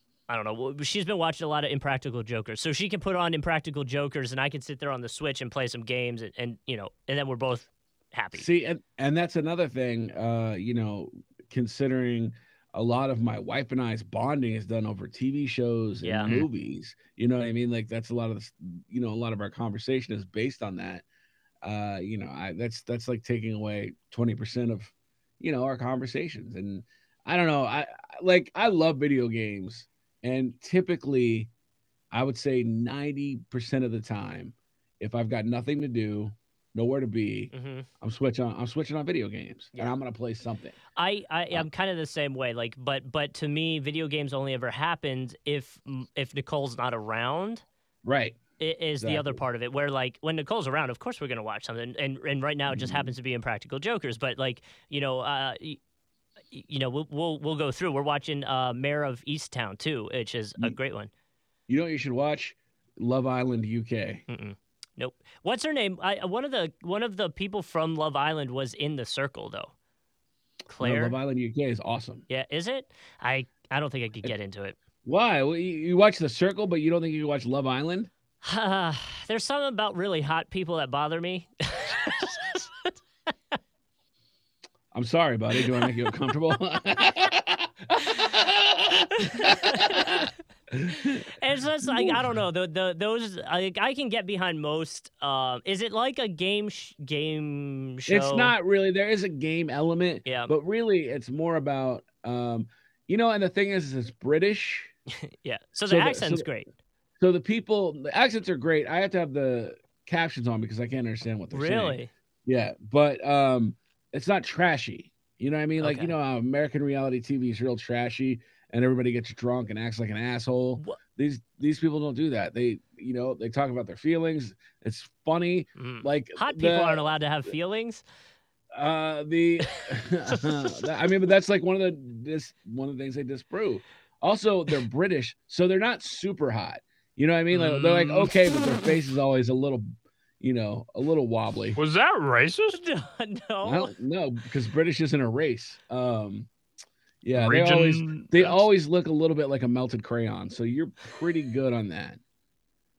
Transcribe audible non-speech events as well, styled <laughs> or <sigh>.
I don't know. well, She's been watching a lot of Impractical Jokers, so she can put on Impractical Jokers, and I can sit there on the Switch and play some games, and, and you know, and then we're both happy. See, and, and that's another thing, uh, you know, considering a lot of my wife and I's bonding is done over TV shows Yeah. and movies. You know what I mean? Like that's a lot of, this, you know, a lot of our conversation is based on that. Uh, you know, I that's that's like taking away twenty percent of, you know, our conversations. And I don't know, I I- like I love video games, and typically, I would say ninety percent of the time, if I've got nothing to do, nowhere to be, hmm I'm switching on. I'm switching on video games, and Yeah. I'm gonna play something. I, I Uh, I'm kind of the same way. Like, but but to me, video games only ever happened if if Nicole's not around. Right. i- is the other Exactly. part of it where like when Nicole's around, of course we're gonna watch something, and and right now it just Mhm. happens to be Impractical Jokers, but like you know. Uh, y- y- you know, we'll, we'll we'll go through. We're watching uh, Mayor of Easttown too, which is a Mm. great one. You know what you should watch? Love Island UK. Mm-mm. Nope. What's her name? I, one of the one of the people from Love Island was in the circle though. You know, Claire. Love Island UK is awesome. yeah, is it? I I don't think I could get into it. <sighs> Why? Well, you, you watch The Circle, but you don't think you can watch Love Island? There's something about really hot people that bother me. I'm sorry, buddy. Do I make you <laughs> uncomfortable? <laughs> And It's just like I don't know the the those I, I can get behind most. Um, is it like a game sh- game show? it's not really. There is a game element, Yeah, but really, it's more about, um, you know. And the thing is, is it's British. yeah. So so the- the so accent's the- great. So the people, the accents are great. I have to have the captions on because I can't understand what they're saying. Really? Yeah, but um, it's not trashy. You know what I mean? Like Okay. you know, how American reality TV is real trashy, and everybody gets drunk and acts like an asshole. Wha- These these people don't do that. They you know they talk about their feelings. It's funny. Mm. Like Hot the, people aren't allowed to have feelings. <laughs> Uh, the <laughs> I mean, but that's like one of the this one of the things they disprove. Also, <laughs> they're British, so they're not super hot. You know what I mean? Like, they're like Mm. okay, but their face is always a little, you know, a little wobbly. Was that racist? no, Well, no, because British isn't a race. Um, yeah, Region- they always they that's- always look a little bit like a melted crayon. So you're pretty good on that.